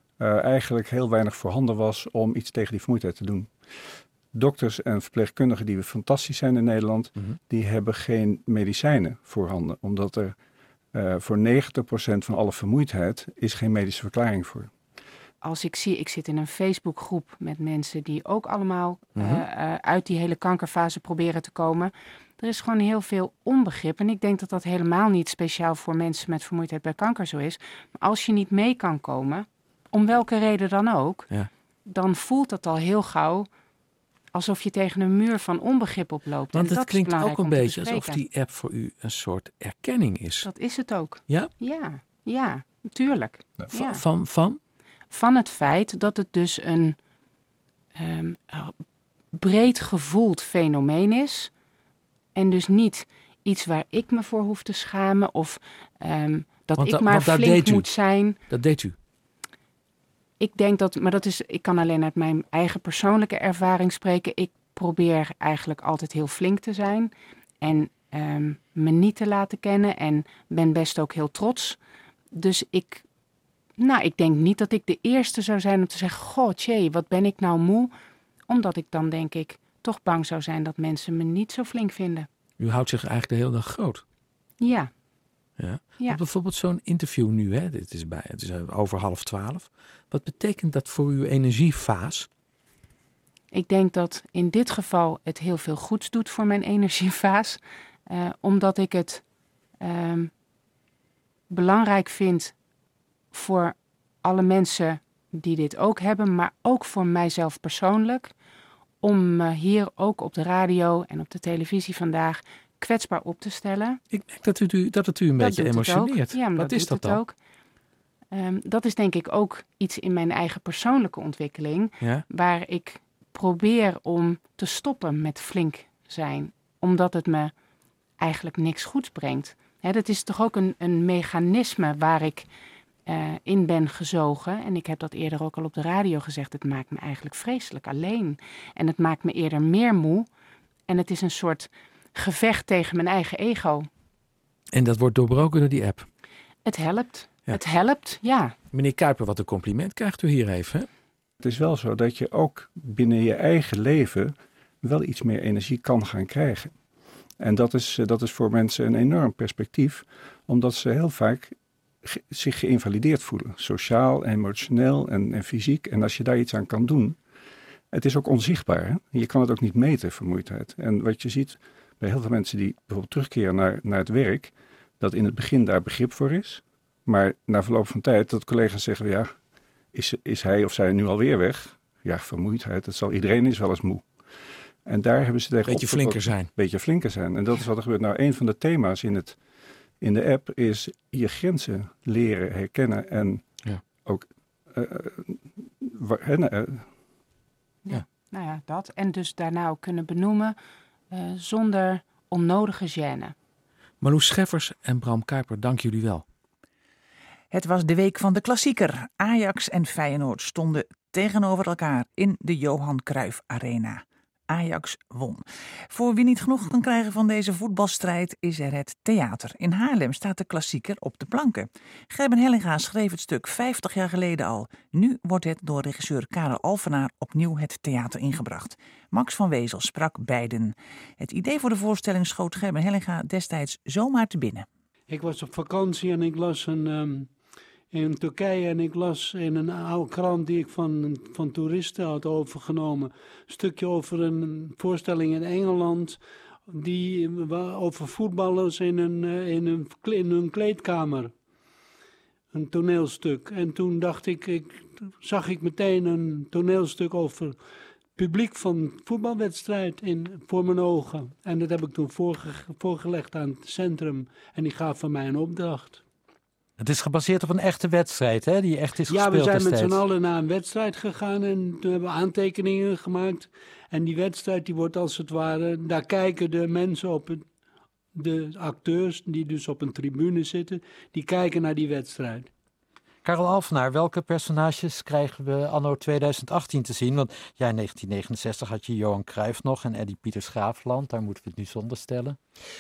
eh, eigenlijk heel weinig voorhanden was om iets tegen die vermoeidheid te doen. Dokters en verpleegkundigen die fantastisch zijn in Nederland, Mhm. die hebben geen medicijnen voorhanden. Omdat er eh, voor 90% van alle vermoeidheid is geen medische verklaring voor. als ik zie, ik zit in een Facebookgroep met mensen die ook allemaal Mhm. eh, eh, uit die hele kankerfase proberen te komen. Er is gewoon heel veel onbegrip. En ik denk dat dat helemaal niet speciaal voor mensen met vermoeidheid bij kanker zo is. Maar als je niet mee kan komen, om welke reden dan ook, Ja. dan voelt dat al heel gauw alsof je tegen een muur van onbegrip oploopt. Want en het dat is klinkt ook een beetje alsof die app voor u een soort erkenning is. Dat is het ook. Ja? Ja, ja, natuurlijk. Van, Ja. van, van? van het feit dat het dus een ehm, eh, breed gevoeld fenomeen is. En dus niet iets waar ik me voor hoef te schamen of ehm, dat Want ik maar flink u. moet zijn. Dat deed u. Ik denk dat, maar dat is, ik kan alleen uit mijn eigen persoonlijke ervaring spreken. Ik probeer eigenlijk altijd heel flink te zijn en ehm, me niet te laten kennen en ben best ook heel trots. Dus ik, nou, ik denk niet dat ik de eerste zou zijn om te zeggen: Goh, tjee, wat ben ik nou moe? Omdat ik dan denk ik toch bang zou zijn dat mensen me niet zo flink vinden. U houdt zich eigenlijk de hele dag groot. Ja, Ja. Ja. Bijvoorbeeld zo'n interview nu, hè? Dit is bij, het is eh, over half twaalf. Wat betekent dat voor uw energievaas? ik denk dat in dit geval het heel veel goeds doet voor mijn energievaas. eh, omdat ik het ehm, belangrijk vind voor alle mensen die dit ook hebben, maar ook voor mijzelf persoonlijk. Om me hier ook op de radio en op de televisie vandaag kwetsbaar op te stellen. Ik merk dat het u, dat het u een Dat beetje emotioneert. Ja, Wat dat is dat het dan? ook. Ehm, dat is denk ik ook iets in mijn eigen persoonlijke ontwikkeling. Ja? Waar ik probeer om te stoppen met flink zijn. Omdat het me eigenlijk niks goeds brengt. Dat is toch ook een, een mechanisme waar ik eh, in ben gezogen. En ik heb dat eerder ook al op de radio gezegd. Het maakt me eigenlijk vreselijk alleen. En het maakt me eerder meer moe. En het is een soort gevecht tegen mijn eigen ego. En dat wordt doorbroken door die app. Het helpt. Ja. Het helpt, ja. Meneer Kuiper, wat een compliment krijgt u hier even. Hè? Het is wel zo dat je ook binnen je eigen leven wel iets meer energie kan gaan krijgen. En dat is, eh, dat is voor mensen een enorm perspectief, omdat ze heel vaak ge- zich geïnvalideerd voelen. Sociaal, emotioneel en, en fysiek. En als je daar iets aan kan doen, het is ook onzichtbaar. Hè? Je kan het ook niet meten, vermoeidheid. En wat je ziet bij heel veel mensen die bijvoorbeeld terugkeren naar, naar het werk, dat in het begin daar begrip voor is. Maar na verloop van tijd dat collega's zeggen, ja, is, is hij of zij nu alweer weg? Ja, vermoeidheid, dat zal iedereen is wel eens moe. En daar hebben ze tegen Beetje flinker zijn. Beetje flinker zijn. En dat is wat er gebeurt. Nou, een van de thema's in, het, in de app is je grenzen leren herkennen en Ja. ook eh, eh, wa- hè, nou, eh, Nou ja, dat. En dus daarna ook kunnen benoemen eh, zonder onnodige gêne. Marloes Scheffers en Bram Kuiper, dank jullie wel. Het was de week van de klassieker. Ajax en Feyenoord stonden tegenover elkaar in de Johan Cruijff Arena. Ajax won. Voor wie niet genoeg kan krijgen van deze voetbalstrijd is er het theater. In Haarlem staat de klassieker op de planken. Gerben Hellinga schreef het stuk 50 jaar geleden al. Nu wordt het door regisseur Karel Alvenaar opnieuw het theater ingebracht. Max van Wezel sprak beiden. Het idee voor de voorstelling schoot Gerben Hellinga destijds zomaar te binnen. Ik was op vakantie en ik las een, ehm, in Turkije en ik las in een oude krant die ik van, van toeristen had overgenomen. Een stukje over een voorstelling in Engeland die, over voetballers in een, eh, in, een, in een kleedkamer. Een toneelstuk. En toen dacht ik, ik, zag ik meteen een toneelstuk over publiek van voetbalwedstrijd in, voor mijn ogen. En dat heb ik toen voorge- voorgelegd aan het centrum. En die gaf van mij een opdracht. Het is gebaseerd op een echte wedstrijd, hè? Die echt is Ja, gespeeld we zijn met z'n allen naar een wedstrijd gegaan en toen hebben we aantekeningen gemaakt. En die wedstrijd die wordt als het ware, daar kijken de mensen op het, de acteurs die dus op een tribune zitten, die kijken naar die wedstrijd. Karel Alvenaar, welke personages krijgen we anno 2018 te zien? Want ja, in 1969 had je Johan Cruijff nog en Eddie Pieters Graafland. Daar moeten we het nu zonder stellen.